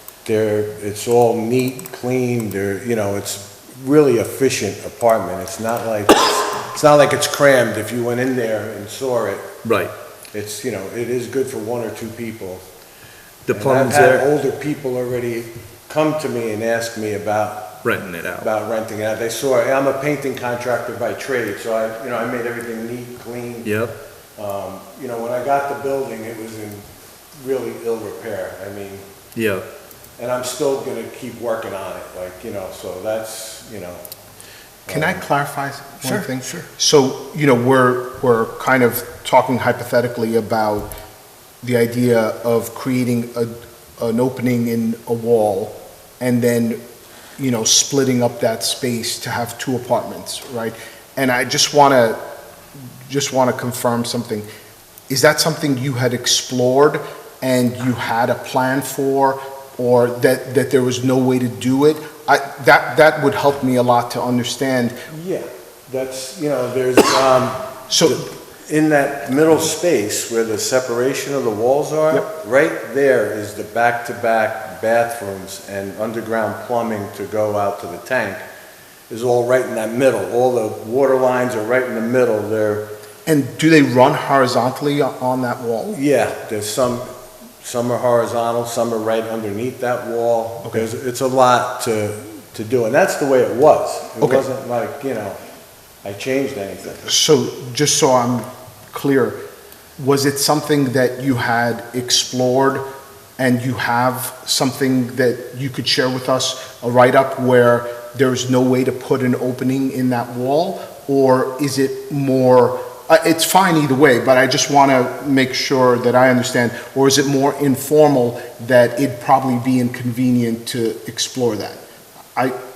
They're, it's all neat, clean, they're, you know, it's really efficient apartment. It's not like, it's not like it's crammed. If you went in there and saw it, Right. it's, you know, it is good for one or two people. The And plumbing's I've had there, older people already come to me and ask me about, renting it out. about renting it out. They saw, I'm a painting contractor by trade, so I, you know, I made everything neat, clean. Yep, Um, You know, when I got the building, it was in really ill repair. I mean, yep. and I'm still gonna keep working on it, like, you know, so that's, you know, Can I clarify Sure, one thing? sure. So, you know, we're, we're kind of talking hypothetically about the idea of creating a, an opening in a wall and then, you know, splitting up that space to have two apartments, right? And I just want to, just want to confirm something. Is that something you had explored and you had a plan for, or that, that there was no way to do it? I, that, that would help me a lot to understand. yeah, that's, you know, there's, um, So, in that middle space where the separation of the walls are, Yep. right there is the back-to-back bathrooms and underground plumbing to go out to the tank is all right in that middle. All the water lines are right in the middle. They're and do they run horizontally o- on that wall? Yeah, there's some, some are horizontal, some are right underneath that wall. Okay. There's, it's a lot to, to do, and that's the way it was. It Okay. wasn't like, you know, I changed anything. So, just so I'm clear, was it something that you had explored and you have something that you could share with us, a write-up where there's no way to put an opening in that wall? Or is it more, uh, it's fine either way, but I just want to make sure that I understand. Or is it more informal that it'd probably be inconvenient to explore that?